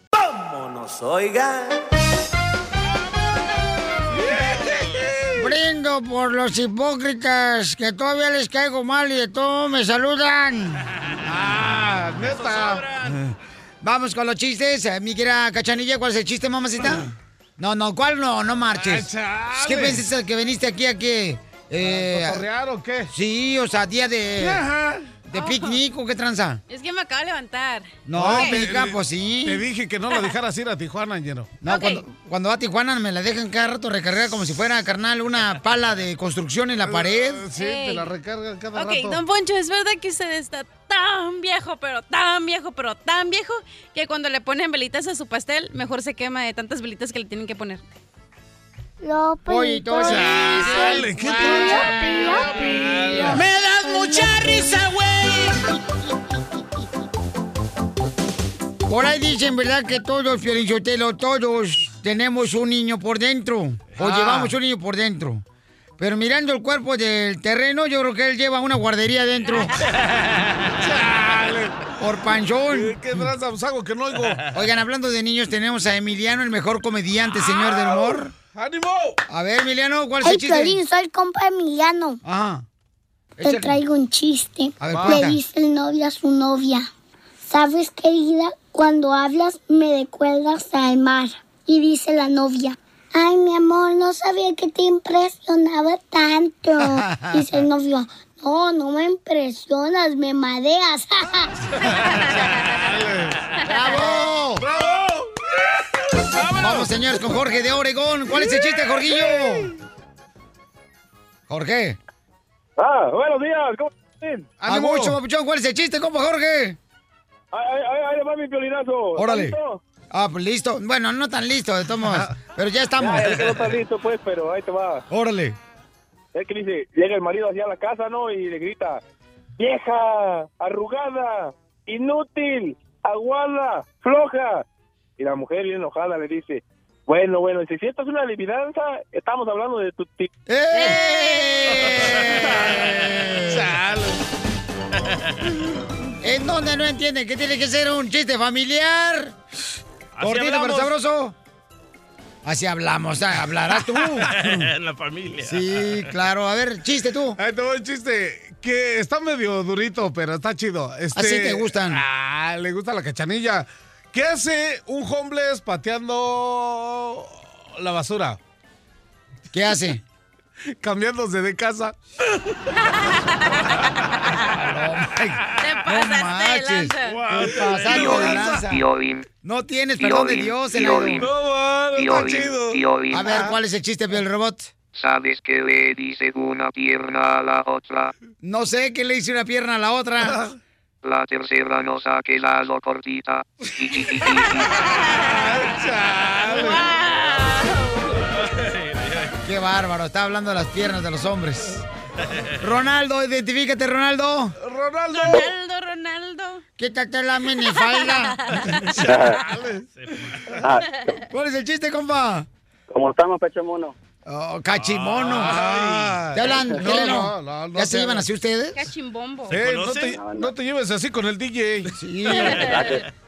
¡Vámonos, oiga! Brindo por los hipócritas que todavía les caigo mal y de todo me saludan. Ah, neta. Vamos con los chistes. Eh, Mi querida Cachanilla, ¿cuál es el chiste, mamacita? No, no, ¿cuál no? No marches. Ah, ¿Qué chale. piensas que viniste aquí a qué? ¿A ¿Cotorrear o qué? Sí, o sea, día de. Ajá. ¿De picnic o qué tranza? Es que me acabo de levantar. No, Ok. pica, pues sí. Eh, Te dije que no lo dejaras ir a Tijuana, lleno. No, cuando, cuando va a Tijuana me la dejan cada rato recargar como si fuera, carnal, una pala de construcción en la pared. Eh, Sí, te la recarga cada Ok, rato. don Poncho, es verdad que usted está tan viejo, pero tan viejo, pero tan viejo, que cuando le ponen velitas a su pastel, mejor se quema de tantas velitas que le tienen que poner. pues, Oye, todo eso. Chale, ¿qué tal? Me das mucha risa, güey. Por ahí dicen, ¿verdad? Que todos, Pielichotelo, todos tenemos un niño por dentro. O Ah. llevamos un niño por dentro. Pero mirando el cuerpo del terreno, yo creo que él lleva una guardería dentro. Por panchón. ¿Qué tranza? Pues algo que no oigo. Oigan, hablando de niños, tenemos a Emiliano, el mejor comediante, señor del humor. Ah, ¡Ánimo! A ver, Emiliano, ¿cuál es el Ay, chiste? Piolín, soy el compa Emiliano. Ajá. Te traigo un chiste. A ver, Le cuenta. dice el novio a su novia. Sabes, querida, cuando hablas me recuerdas al mar. Y dice la novia. Ay, mi amor, no sabía que te impresionaba tanto. Dice el novio. No, no me impresionas, me mareas. ¡Bravo! ¡Bravo! Vamos, señores, con Jorge de Oregón. ¿Cuál es el chiste, Jorgillo? Jorge. Ah, buenos días, ¿cómo están? A mucho, papuchón. ¿Cuál es el chiste, compa Jorge? Ahí, ahí, ahí, ahí le va mi piolinazo. Órale. ¿Está listo? Ah, pues listo. Bueno, no tan listo, de todos modos, Pero ya estamos. Ya, el que no está listo, pues, pero ahí te va. Órale. Es que dice, llega el marido hacia la casa, ¿no? Y le grita, vieja, arrugada, inútil, aguada, floja. Y la mujer bien enojada le dice, bueno, bueno, si esto es una adivinanza, estamos hablando de tu ti- ¡Eh! ¿En dónde no entienden que tiene que ser un chiste familiar? Gordito, pero hablamos. sabroso. Así hablamos, ah, hablarás tú. En la familia. uh. Sí, claro. A ver, chiste tú. Ahí te va el chiste que está medio durito, pero está chido. Este- Así te gustan. Ah, le gusta la cachanilla. ¿Qué hace un homeless pateando la basura? ¿Qué hace? Cambiándose de casa. Te No pasaste de manches. lanza. Te pasaste Ah, de lanza. No tienes perdón de Dios, el No, está chido. A ver, ¿cuál es el chiste del robot? ¿Sabes qué le dice una pierna a la otra? No sé qué le hice una pierna a la otra. La tercera no saque la lo cortita. Qué bárbaro, está hablando de las piernas de los hombres. Ronaldo, identifícate, Ronaldo. Ronaldo. Ronaldo, Ronaldo. Quítate la minifalda. Ah, ¿Cuál es el chiste, compa? ¿Cómo estamos, Pecho Mono? Oh, cachimono. Ah. Ay. ¿Te hablan? No, Heleno? no, no, no ¿Ya se te llevan hablan. así ustedes? Cachimbombo. Eh, no, te, no te lleves así con el DJ. Sí.